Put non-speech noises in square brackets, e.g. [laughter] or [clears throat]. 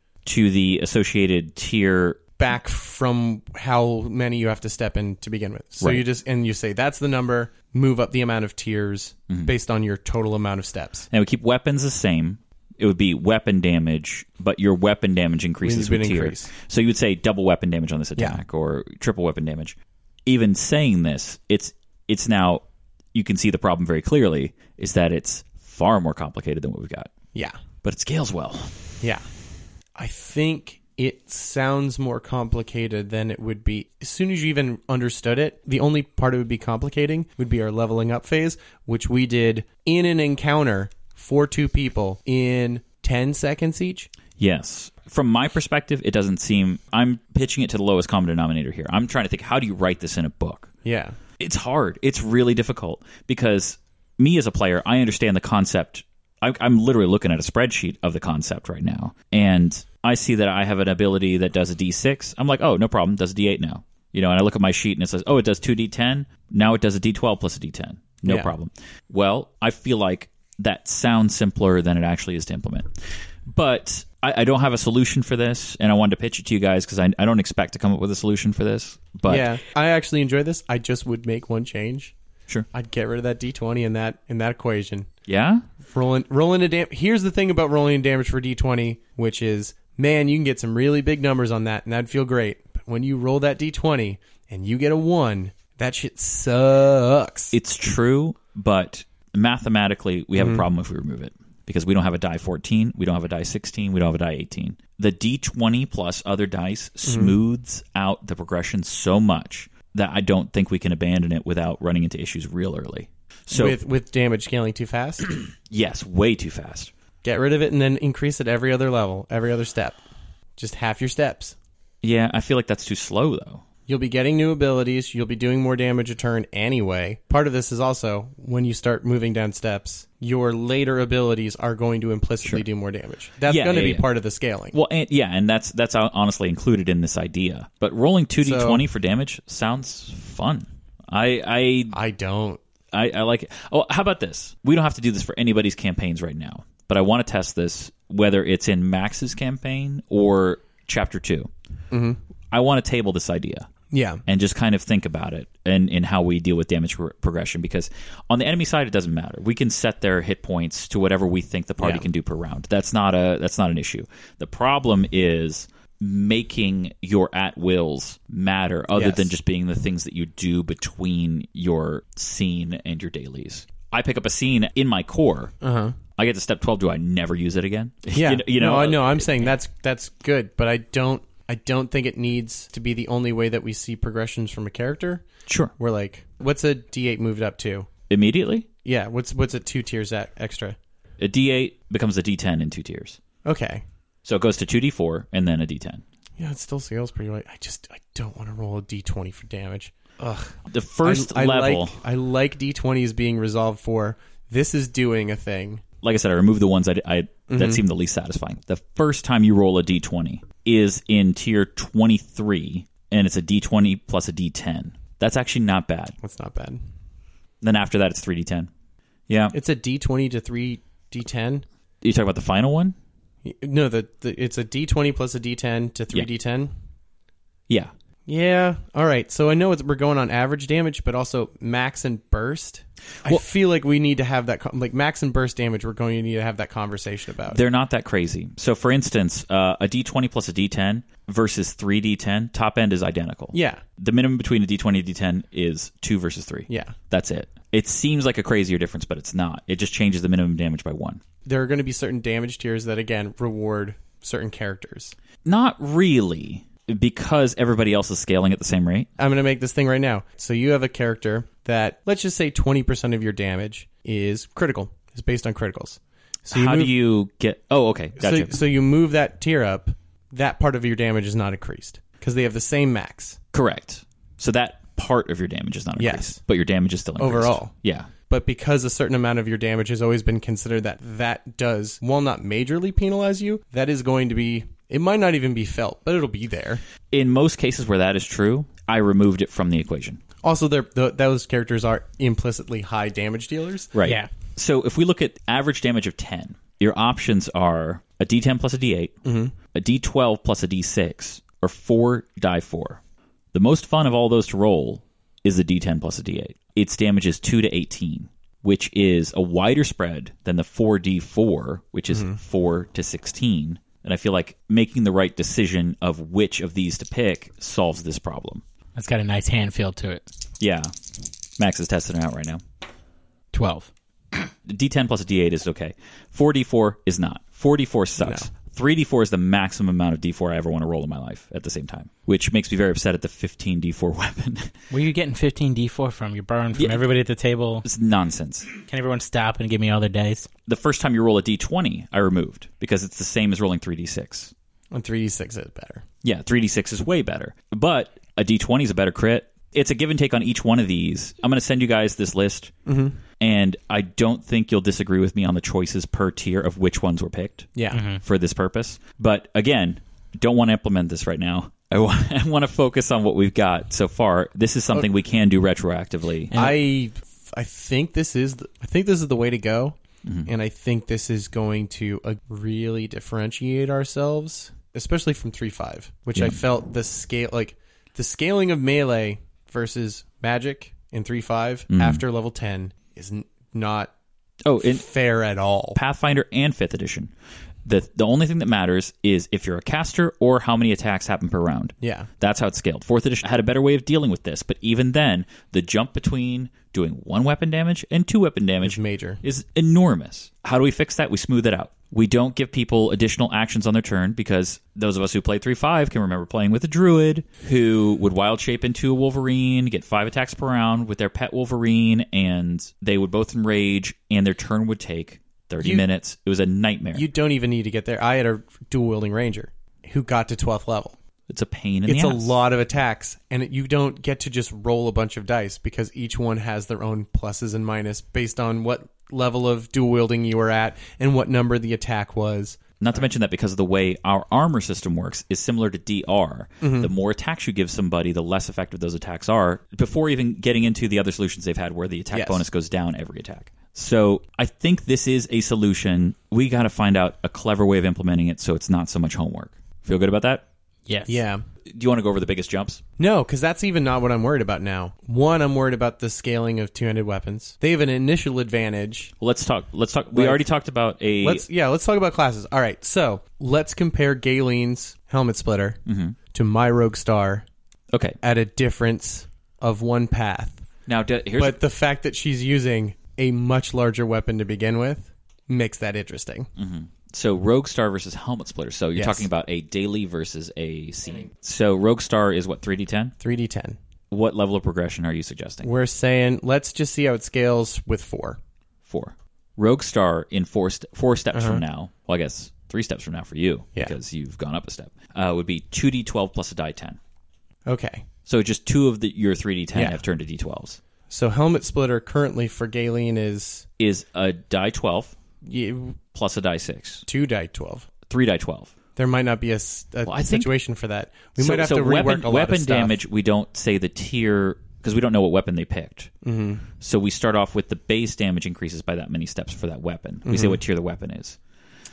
to the associated tier. back from how many you have to step in to begin with. So Right. you just and you say that's the number, move up the amount of tiers Mm-hmm. based on your total amount of steps. And we keep weapons the same. It would be weapon damage, but your weapon damage increases Would with tier. increase. So you would say double weapon damage on this attack or triple weapon damage. Even saying this, it's it's now you can see the problem very clearly is that it's far more complicated than what we've got. Yeah. But it scales well. Yeah. I think it sounds more complicated than it would be. As soon as you even understood it, the only part it would be complicating would be our leveling up phase, which we did in an encounter for two people in 10 seconds each. Yes. From my perspective, it doesn't seem. I'm pitching it to the lowest common denominator here. I'm trying to think how do you write this in a book? Yeah. It's hard. It's really difficult because me as a player, I understand the concept. I, I'm literally looking at a spreadsheet of the concept right now. And I see that I have an ability that does a D6. I'm like, oh, no problem. Does a D8 now. You know, and I look at my sheet and it says, oh, it does 2D10. Now it does a D12 plus a D10. No Yeah. problem. Well, I feel like that sounds simpler than it actually is to implement. But I, I don't have a solution for this. And I wanted to pitch it to you guys because I, I don't expect to come up with a solution for this. But yeah, I actually enjoy this. I just would make one change. Sure. I'd get rid of that d20 in that in that equation. Yeah? Rolling rolling a dam- Here's the thing about rolling a damage for d20, which is man, you can get some really big numbers on that and that'd feel great. But when you roll that d20 and you get a 1, that shit sucks. It's true, but mathematically, we have Mhm. a problem if we remove it because we don't have a die 14, we don't have a die 16, we don't have a die 18. The d20 plus other dice smooths out the progression so much that I don't think we can abandon it without running into issues real early. So, with with damage scaling too fast, [clears throat] yes, way too fast. get rid of it and then increase it every other level, every other step. Just half your steps. Yeah, I feel like that's too slow, though. You'll be getting new abilities. You'll be doing more damage a turn anyway. Part of this is also when you start moving down steps, your later abilities are going to implicitly do more damage. That's Yeah, going to yeah, be yeah. part of the scaling. Well, and, yeah, and that's that's hon- honestly included in this idea. But rolling two d twenty So- for damage sounds fun. I I I don't. I, I like it. Oh, how about this? We don't have to do this for anybody's campaigns right now, but I want to test this whether it's in Max's campaign or Chapter 2 Mhm. I want to table this idea. Yeah. And just kind of think about it and in how we deal with damage pro- progression because on the enemy side it doesn't matter. We can set their hit points to whatever we think the party Yeah. can do per round. That's not a that's not an issue. The problem is making your at wills matter other Yes. than just being the things that you do between your scene and your dailies. I pick up a scene in my core. Uh-huh. I get to step 12 do I never use it again? [laughs] Yeah. you know, you know no, I know. I'm saying that's that's good, but I don't. I I don't think it needs to be the only way that we see progressions from a character. Sure. We're like, what's a D8 moved up to? Immediately? Yeah. What's what's it two tiers at extra? A D8 becomes a D10 in two tiers. Okay. So it goes to 2D4 and then a D10. Yeah, it still scales pretty light. I just I don't want to roll a D20 for damage. Ugh. The first I, I level- Like, I like D20s being resolved for this is doing a thing. Like I said, I removed the ones I, I Mhm. that seemed the least satisfying. The first time you roll a D20 is in tier 23, and it's a D20 plus a D10. That's actually not bad. That's not bad. Then after that, it's 3D10. Yeah. It's a D20 to 3D10. You talk about the final one? No, the, the it's a D20 plus a D10 to 3D10. Yeah. Yeah. All right. So I know it's, we're going on average damage, but also max and burst. I feel like we need to have that con- like max and burst damage. We're going to need to have that conversation about. They're not that crazy. So, for instance, uh, a D20 plus a D10 versus 3D10, top end is identical. Yeah. The minimum between a D20 and D10 is 2 versus 3. Yeah. That's it. It seems like a crazier difference, but it's not. It just changes the minimum damage by one. There are going to be certain damage tiers that again reward certain characters. Not really, because everybody else is scaling at the same rate. I'm going to make this thing right now. So you have a character that let's just say 20% of your damage is critical. Is based on criticals. So How move- do you get. Oh, okay. Gotcha. So, so you move that tier up, that part of your damage is not increased because they have the same max. Correct. So that part of your damage is not increased, Yes. but your damage is still increased. Overall. Yeah. But because a certain amount of your damage has always been considered that that does, while not majorly penalize you, that is going to be, it might not even be felt, but it'll be there. In most cases where that is true, I removed it from the equation. Also, they're, th- those characters are implicitly high damage dealers. Right. So if we look at average damage of 10, your options are a D10 plus a D8, Mhm. a D12 plus a D6, or four die four. The most fun of all those to roll is the D10 plus a D8. Its damage is 2 to 18, which is a wider spread than the 4D4, which is Mhm. 4 to 16. And I feel like making the right decision of which of these to pick solves this problem. That's got a nice hand feel to it. Yeah. Max is testing it out right now. 12. D10 plus a D8 is okay. 4D4 is not. 4D4 sucks. 3D4 is the maximum amount of D4 I ever want to roll in my life at the same time, which makes me very upset at the 15D4 [laughs] weapon. Where are you getting 15 D4 from? You're borrowing from Yeah. everybody at the table. It's nonsense. Can everyone stop and give me all their dice? the first time you roll a D20, I removed because it's the same as rolling 3D6. And 3d6 is better. Yeah, 3D6 is way better. But a D20 is a better crit. It's a give and take on each one of these. I'm going to send you guys this list, Mhm. and I don't think you'll disagree with me on the choices per tier of which ones were picked. Yeah. Mhm. for this purpose. But again, don't want to implement this right now. [laughs] I want, I want to focus on what we've got so far. This is something we can do retroactively. I, I think this is, the, I think this is the way to go. And I think this is going to uh, really differentiate ourselves, especially from 3 5, which I Yeah. felt the scale, like the scaling of melee versus magic in 3 5 Mhm. after level 10 is n- not oh fair at all. Pathfinder and Fifth Edition. The the only thing that matters is if you're a caster or how many attacks happen per round. Yeah. That's how it's scaled. Fourth edition had a better way of dealing with this, but even then, the jump between doing one weapon damage and two weapon damage is major. Is enormous. How do we fix that? We smooth it out. We don't give people additional actions on their turn because those of us who played 3 5 can remember playing with a druid who would wild shape into a wolverine, get five attacks per round with their pet wolverine, and they would both enrage, and their turn would take 30 You- minutes. It was a nightmare. You don't even need to get there. I had a dual wielding ranger who got to 12th level. it's a pain in it's the a ass. lot of attacks, and it- you don't get to just roll a bunch of dice because each one has their own pluses and minus based on what level of dual wielding you were at and what number the attack was. Not to mention that because of the way our armor system works is similar to DR. Mhm. The more attacks you give somebody, the less effective those attacks are before even getting into the other solutions they've had where the attack Yes. bonus goes down every attack. So I think this is a solution. We got to find out a clever way of implementing it so it's not so much homework. Feel good about that? Yes. Yeah. Do you want to go over the biggest jumps? No, because that's even not what I'm worried about now. One, I'm worried about the scaling of two handed weapons. They have an initial advantage. Well, let's talk. Let's talk. We Like- already talked about a. Let's yeah, let's talk about classes. All right, so let's compare Galen's helmet splitter Mhm. to my Rogue Star. Okay, at a difference of one path. Now, d- here's but the fact that she's using a much larger weapon to begin with makes that interesting. Mhm. So Rogue Star versus Helmet Splitter. So you're Yes. talking about a daily versus a scene. So Rogue Star is what 3d10. 3d10. What level of progression are you suggesting? We're saying let's just see how it scales with four. Four. Rogue Star in four st- four steps Uh-huh. from now. Well, I guess three steps from now for you Yeah. because you've gone up a step. Uh, would be two d12 plus a die ten. Okay. So just two of the, your 3d10 Yeah. have turned to d12s. So helmet splitter currently for Galen is Is a die 12 plus a die 6. two die twelve. 3 die 12. There might not be a, s- a Well, I think- situation for that. We So- might have so to rework weapon, a lot weapon of stuff. damage. We don't say the tier because we don't know what weapon they picked. Mhm. So we start off with the base damage increases by that many steps for that weapon. We say Mhm. what tier the weapon is.